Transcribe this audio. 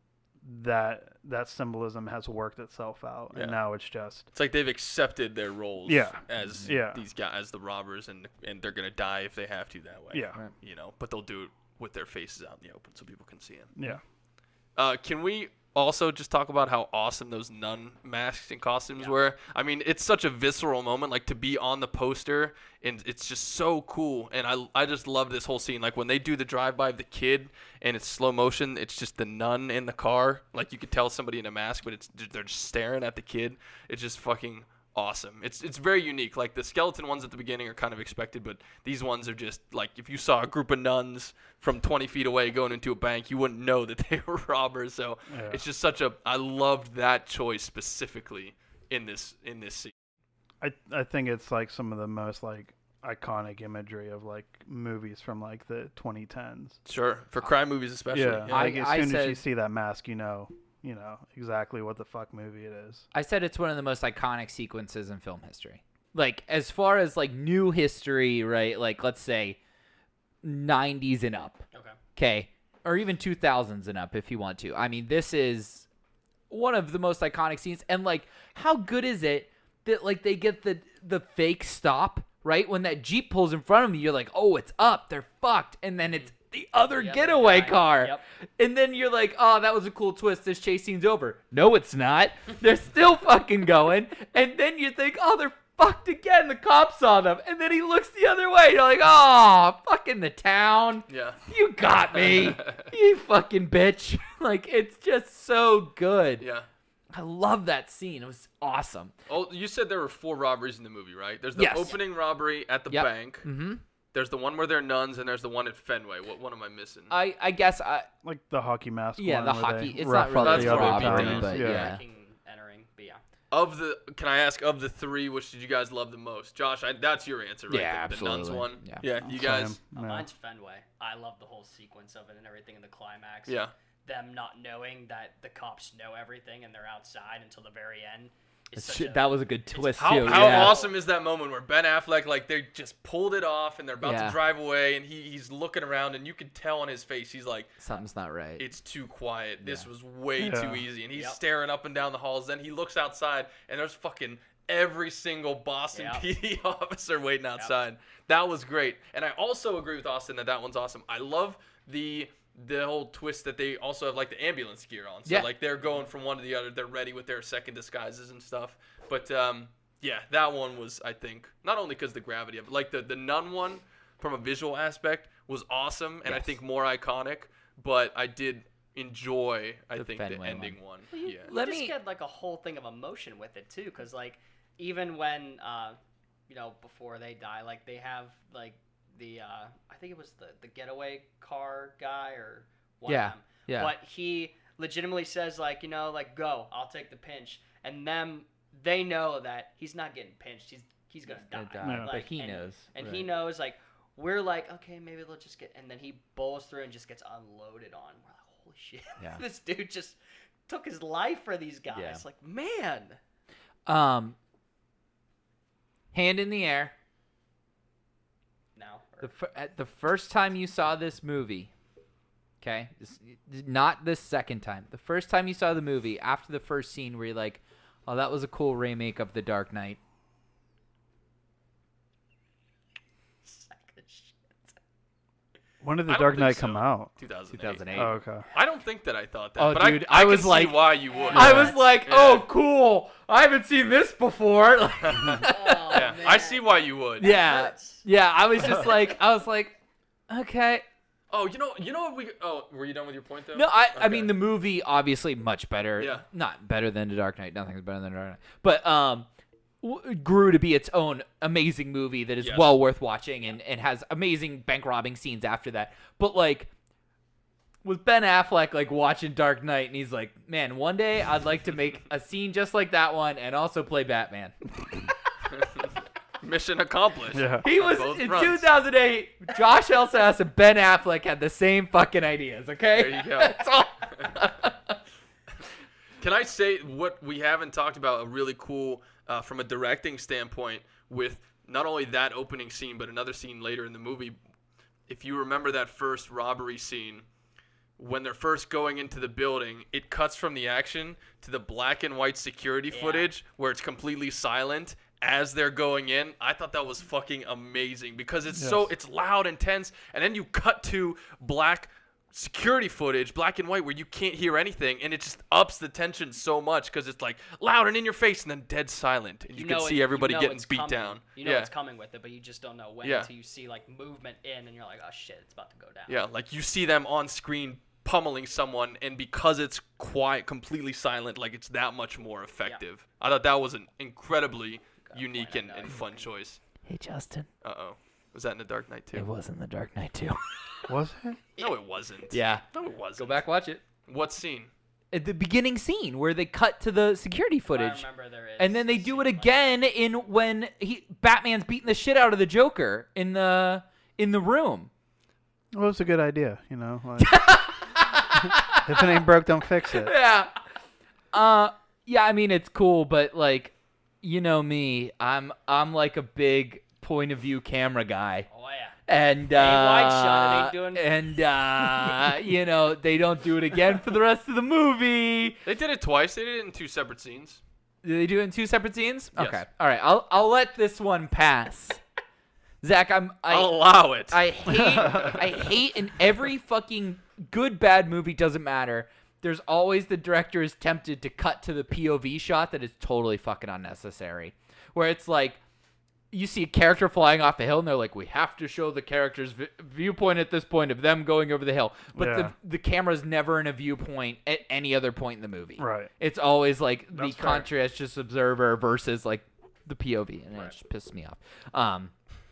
that that symbolism has worked itself out Yeah. and now it's just It's like they've accepted their roles Yeah. as Yeah. these guys, as the robbers, and and they're gonna die if they have to that way. yeah. You know, but they'll do it with their faces out in the open so people can see them. Yeah. Uh, can we also just talk about how awesome those nun masks and costumes were? I mean, it's such a visceral moment, like to be on the poster, and it's just so cool. And I, I just love this whole scene. Like when they do the drive by of the kid, and it's slow motion. It's just the nun in the car. Like you could tell somebody in a mask, but it's they're just staring at the kid. It's just fucking awesome. It's it's very unique. Like the skeleton ones at the beginning are kind of expected, but these ones are just like if you saw a group of nuns from 20 feet away going into a bank, you wouldn't know that they were robbers. So Yeah. it's just such a. I loved that choice specifically in this in this scene. I I think it's like some of the most like iconic imagery of like movies from like the 2010s. Sure, for crime movies especially. yeah, Yeah. I- like as I soon as you see that mask, you know, you know exactly what the fuck movie it is. I said it's one of the most iconic sequences in film history. Like as far as like new history, right? Like let's say 90s and up. Okay. Okay. Or even 2000s and up if you want to. I mean, this is one of the most iconic scenes and like how good is it that like they get the the fake stop, right? When that Jeep pulls in front of me, you're like, "Oh, it's up. They're fucked." And then it's the other The getaway guy. car. Yep. And then you're like, "Oh, that was a cool twist. This chase scene's over." No, it's not. They're still fucking going. And then you think, "Oh, they're fucked again. The cops saw them." And then he looks the other way. You're like, "Oh, fucking the town." yeah. You got me. you fucking bitch. Like it's just so good. Yeah. I love that scene. It was awesome. Oh, you said there were four robberies in the movie, right? There's the Yes. opening robbery at the Yep. bank. Mm-hmm. There's the one where they're nuns, and there's the one at Fenway. What one am I missing? I I guess I Like the hockey mask. Yeah, one the hockey- They it's not up really the other robbery, but yeah. yeah. Entering, but yeah. Of the, can I ask of the three, which did you guys love the most? Josh, I, that's your answer, right? Yeah, the, the nuns one. Yeah. you guys. Yeah. Mine's Fenway. I love the whole sequence of it and everything in the climax. Yeah, Them not knowing that the cops know everything and they're outside until the very end. Is Shit, a, that was a good twist how, too. how yeah. awesome is that moment where Ben Affleck like they just pulled it off and they're about Yeah. to drive away and he, he's looking around and you can tell on his face he's like Something's not right. it's too quiet. This was way Yeah. too easy and he's Yep. staring up and down the halls. Then he looks outside and there's fucking every single Boston Yep. PD officer waiting outside. That was great. And I also agree with Austin that that one's awesome. I love the the whole twist that they also have like the ambulance gear on. So Yeah. like they're going from one to the other. They're ready with their second disguises and stuff. But um, yeah, that one was I think not only because the gravity of it, like the the nun one from a visual aspect was awesome and I think more iconic. But I did enjoy I The think the ending one. Well, you, Yeah. you Let just me- get like a whole thing of emotion with it too, because like even when uh, you know before they die, like they have like the uh, I think it was the the getaway car guy or one Yeah, yeah. But he legitimately says like you know like go, I'll take the pinch, and them they know that he's not getting pinched. He's he's gonna die. Die, Yeah. but he and- knows. and he knows like we're like okay maybe they'll just get and then he bowls through and just gets unloaded on we're like holy shit Yeah. this dude just took his life for these guys Yeah. like man Um, hand in the air. The at the first time you saw this movie, okay, this, not the second time. The first time you saw the movie, after the first scene, where you're like, "Oh, that was a cool remake of The Dark Knight." sack of shit. When did the don't Dark Knight so. come out? 2008. 2008. Oh, okay. I don't think that I thought that. Oh, but dude, I, I I, was can like- see why you would. I was like, Yeah. oh, cool. I haven't seen this before. Oh, yeah, I see why you would. yeah, hurts. yeah. I was just like, I was like, okay. Oh, you know, you know what we? Oh, were you done with your point though? No, I, I mean the movie obviously much better. Yeah. Not better than The Dark Knight. Nothing's better than The Dark Knight. But um, w- grew to be its own amazing movie that is Yes. well worth watching and, and has amazing bank robbing scenes after that. But like. With Ben Affleck like watching Dark Knight and he's like, man, one day I'd like to make a scene just like that one and also play Batman. Mission accomplished. Yeah. He was in fronts. 2008. Josh Elsas and Ben Affleck had the same fucking ideas. Okay, There you go. That's all. Can I say what we haven't talked about? A really cool, uh, from a directing standpoint, with not only that opening scene, but another scene later in the movie. If you remember that first robbery scene, when they're first going into the building, it cuts from the action to the black and white security Yeah. footage where it's completely silent as they're going in. I thought that was fucking amazing because it's so it's loud and tense, and then you cut to black security footage, black and white, where you can't hear anything, and it just ups the tension so much because it's like loud and in your face, and then dead silent, and you, can know it- see everybody know getting beat coming. down. You know yeah. it's coming with it, but you just don't know when Yeah. until you see like movement in, and you're like, oh shit, it's about to go down. Yeah, like you see them on screen pummeling someone, and because it's quiet, completely silent, like it's that much more effective. I thought that was an incredibly unique point and, and fun choice. Hey Justin, Uh oh, was that in the Dark Knight too? it was in The Dark Knight too. Was it? No, it wasn't. yeah, No, it wasn't. go back watch it. What scene? At the beginning scene where they cut to the security footage. I footage. remember there is. And then they do scene it like again in when he Batman's beating the shit out of the Joker in the in the room. Well, it was a good idea, you know. Like, if it ain't broke, don't fix it. yeah. Uh yeah, I mean it's cool, but like you know me, I'm I'm like a big point of view camera guy. Oh yeah. And Hey, uh wide shot, it ain't doing- and uh you know, they don't do it again for the rest of the movie. They did it twice. They did it in two separate scenes. Do they do it in two separate scenes? Yes. Okay. All right. I'll I'll let this one pass. Zach, I'm I I'll allow it. I hate I hate in every fucking good bad movie doesn't matter. There's always the director is tempted to cut to the POV shot that is totally fucking unnecessary. Where it's like you see a character flying off a hill and they're like we have to show the character's vi- viewpoint at this point of them going over the hill. But Yeah. the the camera's never in a viewpoint at any other point in the movie. Right. It's always like That's the fair. conscientious observer versus like the POV and it just pisses me off. Um